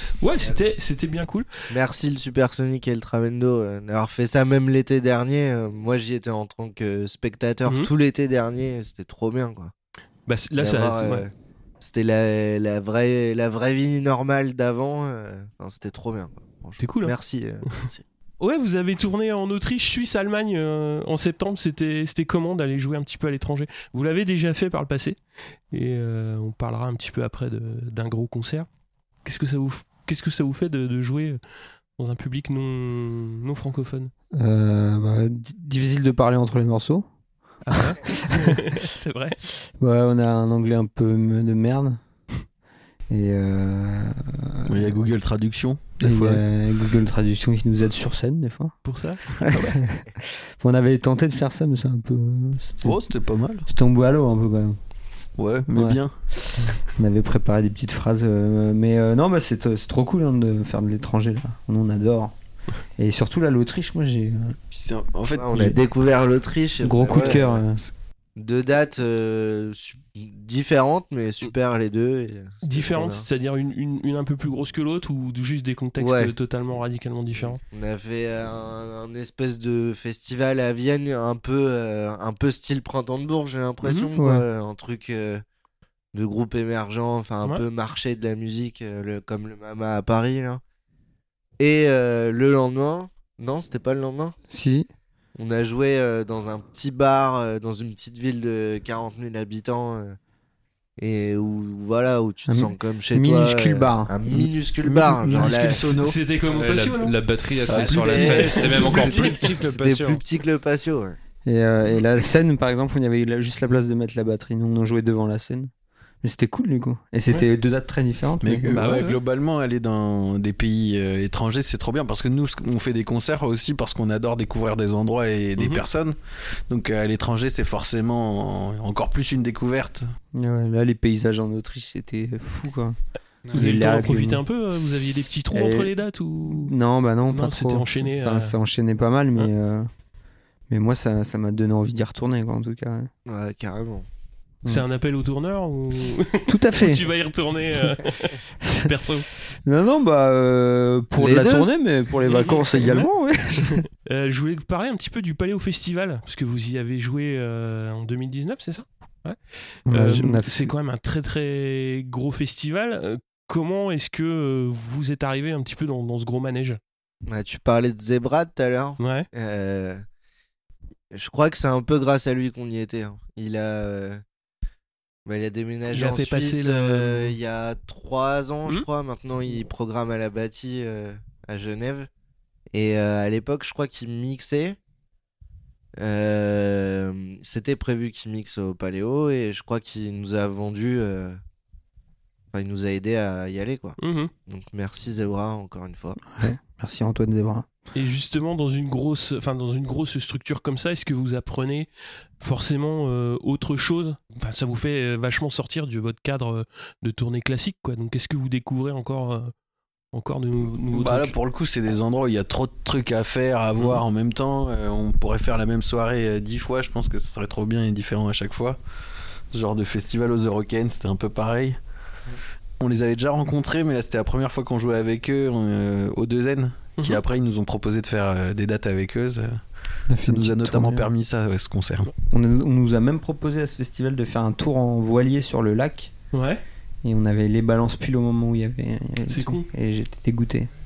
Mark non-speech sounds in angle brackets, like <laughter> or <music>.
Ouais, c'était c'était bien cool. Merci le Supersonic et le Travendo euh, d'avoir fait ça même l'été dernier. Euh, moi j'y étais en tant que spectateur Mhm. tout l'été dernier. C'était trop bien quoi. Bah, là, ça. euh, ouais. C'était la, la, vraie, la vraie vie normale d'avant. euh, c'était trop bien. quoi, C'est cool, hein. Merci. euh, <laughs> merci. Ouais, vous avez tourné en Autriche, Suisse, Allemagne euh, en septembre. C'était c'était comment d'aller jouer un petit peu à l'étranger? Vous l'avez déjà fait par le passé et euh, on parlera un petit peu après d'un gros concert. Qu'est-ce que ça vous qu'est-ce que ça vous fait de, de jouer dans un public non non francophone? Euh, bah, di- difficile de parler entre les morceaux. Ah ouais? <laughs> <laughs> C'est vrai. Ouais, on a un anglais un peu de merde. Et euh, Il y a Google Traduction. Des il y fois. a Google Traduction qui nous aide sur scène des fois. Pour ça? <laughs> On avait tenté de faire ça, mais c'est un peu. C'était Oh, c'était pas mal. c'était tombé à l'eau un peu quand même. Ouais, mais Ouais. bien. On avait préparé des petites phrases, euh, mais euh, non, bah, c'est c'est trop cool hein, de faire de l'étranger là. Nous, on adore. Et surtout là, l'Autriche, moi j'ai C'est- En fait, Ouais, on a découvert l'Autriche. gros Ouais, coup de cœur. Euh. Deux dates euh, différentes, mais super les deux. et c'était Différente, trop bien. c'est-à-dire une, une, une un peu plus grosse que l'autre ou juste des contextes Ouais. totalement radicalement différents? On a fait un, un espèce de festival à Vienne, un peu, euh, un peu style Printemps de Bourges, j'ai l'impression. Quoi. ouais. Un truc euh, de groupe émergent, enfin un Ouais. peu marché de la musique, euh, le- comme le Mama à Paris. Là. Et euh, le lendemain, non, c'était pas le lendemain? Si, On a joué euh, dans un petit bar, euh, dans une petite ville de 40 000 habitants. euh, et où, voilà, où tu te Un sens comme chez toi. minuscule euh, bar. Un minuscule bar. Minuscule la- sono. C'était comme au patio, la, batterie a Ah, sur la scène, <laughs> c'était même encore C'était- plus petit que le C'était patio. plus petit que le patio. ouais. Et, euh, et la scène, par exemple, il y avait juste la place de mettre la batterie. Nous, on jouait devant la scène. Mais c'était cool, du coup. Et c'était deux dates très différentes. Mais mais- Bah ouais, ouais, ouais. globalement, aller dans des pays euh, étrangers, c'est trop bien parce que nous, on fait des concerts aussi parce qu'on adore découvrir des endroits et des Mhm. personnes. Donc euh, à l'étranger, c'est forcément en- encore plus une découverte. Ouais, là, les paysages en Autriche, c'était fou, quoi. Vous avez le les- profiter un peu euh, Vous aviez des petits trous Et- entre les dates ou? Non, bah non, Non, pas trop. enchaîné, Ça, ça enchaînait pas mal, mais, euh, mais moi, ça ça m'a donné envie d'y retourner, quoi, en tout cas. Ouais, carrément. C'est un appel au tourneur ou <laughs> Tout à fait. tu vas y retourner euh, <laughs> perso Non, non, bah, euh, pour Les la deux. tournée, mais pour les vacances <laughs> également, oui. Euh, Je voulais vous parler un petit peu du Paléo Festival parce que vous y avez joué euh, en 2019, c'est ça? Euh, fait- C'est quand même un très très gros festival. Comment est-ce que vous êtes arrivé un petit peu dans, dans ce gros manège? Ouais, tu parlais de Zebra tout à l'heure. Ouais. Euh, je crois que c'est un peu grâce à lui qu'on y était. hein. Il a, euh, bah, il a déménagé Il a en fait Suisse passer le- euh, il y a trois ans, je Mhm. crois. Maintenant, il programme à la bâtie euh, à Genève. Et euh, à l'époque, je crois qu'il mixait. Euh, C'était prévu qu'il mixe au Paléo et je crois qu'il nous a vendu. euh, Enfin, il nous a aidé à y aller, quoi. Mhm. Donc merci Zebra encore une fois. Merci Antoine Zebra. Et justement, dans une grosse, enfin dans une grosse structure comme ça, est-ce que vous apprenez forcément euh, autre chose? Enfin, ça vous fait euh, vachement sortir de votre cadre euh, de tournée classique, quoi. Donc, est-ce que vous découvrez encore, euh, encore de nou- nouveaux Bah là, trucs pour le coup, c'est des endroits où il y a trop de trucs à faire, à voir Mhm. en même temps. Euh, on pourrait faire la même soirée euh, dix fois. Je pense que ce serait trop bien et différent à chaque fois. Ce genre de festival aux Eurocaines, c'était un peu pareil. On les avait déjà rencontrés, mais là, c'était la première fois qu'on jouait avec eux euh, au 2N. Qui Mhm. après, ils nous ont proposé de faire euh, des dates avec eux. Ça, On a fait ça nous a notamment tournée. permis ça, ouais, ce concert. On, a- on nous a même proposé à ce festival de faire un tour en voilier sur le lac. Ouais. Et on avait les balances pile au moment où il y avait. C'est con. Et j'étais dégoûté.